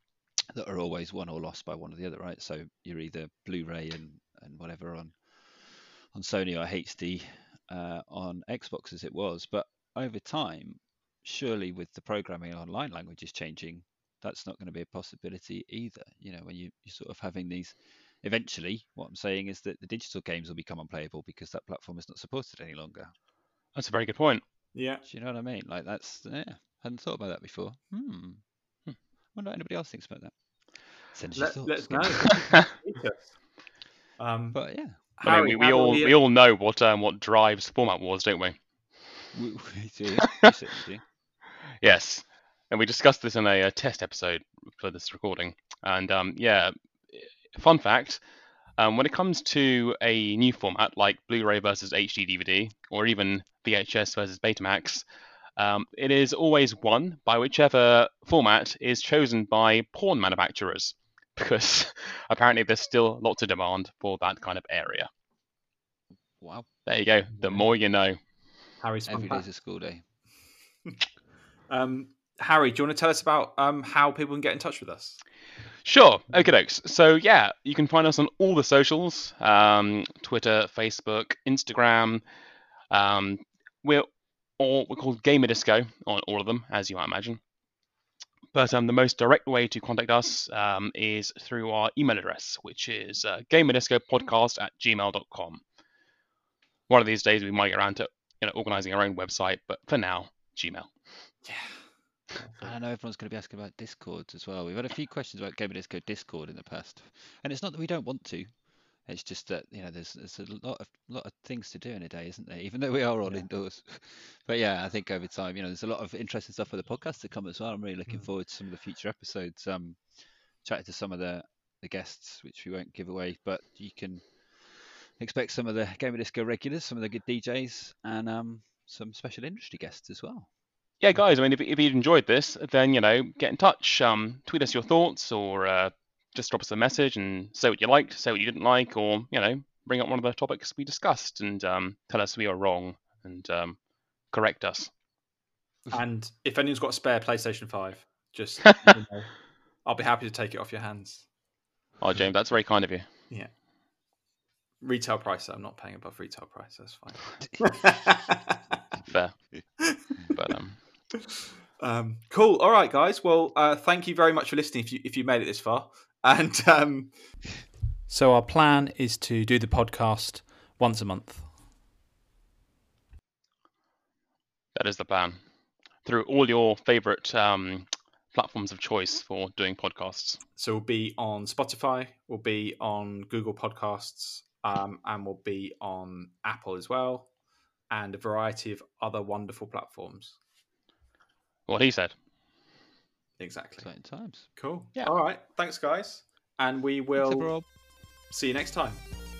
that are always won or lost by one or the other, right? So you're either Blu-ray and, and whatever on on Sony or HD uh, on Xbox as it was, but over time, surely with the programming online languages changing, that's not going to be a possibility either. You know, when you, you're sort of having these, eventually, what I'm saying is that the digital games will become unplayable because that platform is not supported any longer. That's a very good point. Yeah. Do you know what I mean? Like that's, yeah, hadn't thought about that before. Hmm. Hmm. Wonder what anybody else thinks about that. Send us your Let, us Go know. um, But yeah, I mean, we, we all we all know what um, what drives format wars, don't we? we, we do. We certainly do. Yes, and we discussed this in a, uh test episode for this recording. And um, yeah, fun fact: um, when it comes to a new format like Blu-ray versus HD DVD, or even VHS versus Betamax, um, it is always won by whichever format is chosen by porn manufacturers, because apparently there's still lots of demand for that kind of area. Wow. There you go. The more you know. Harry's fun Every a school day. Um, Harry, do you want to tell us about um, how people can get in touch with us? Sure. Okay, dokes. So yeah, you can find us on all the socials: um, Twitter, Facebook, Instagram. Um, we're all we're called Gamer Disco on all of them, as you might imagine. But um, the most direct way to contact us um, is through our email address, which is uh, gamerdiscopodcast at gmail.com. One of these days we might get around to you know organizing our own website, but for now, Gmail. Yeah. And I know everyone's going to be asking about Discords as well. We've had a few questions about Gamer Disco Discord in the past, and it's not that we don't want to. It's just that you know there's there's a lot of lot of things to do in a day, isn't there? Even though we are all Yeah. indoors. But yeah, I think over time, you know, there's a lot of interesting stuff for the podcast to come as well. I'm really looking Mm. forward to some of the future episodes. Um, chatting to some of the the guests, which we won't give away, but you can expect some of the Gamer Disco regulars, some of the good DJs, and um, some special industry guests as well. Yeah, guys, I mean, if, if you enjoyed this, then, you know, get in touch. Um, tweet us your thoughts or uh, just drop us a message and say what you liked, say what you didn't like, or, you know, bring up one of the topics we discussed and um, tell us we are wrong and um, correct us. And if anyone's got a spare PlayStation 5, just you know, I'll be happy to take it off your hands. Oh, James, that's very kind of you. Yeah. Retail price, I'm not paying above retail price. That's fine. Fair. But, um, cool. All right, guys. Well, uh, thank you very much for listening. If you if you made it this far, and um, so our plan is to do the podcast once a month. that is the plan. Through all your favorite um, platforms of choice for doing podcasts. So we'll be on Spotify, we'll be on Google Podcasts, um, and we'll be on Apple as well, and a variety of other wonderful platforms. What he said. Exactly. Exciting times. Cool. Yeah. All right. Thanks, guys. And we will everyone. see you next time.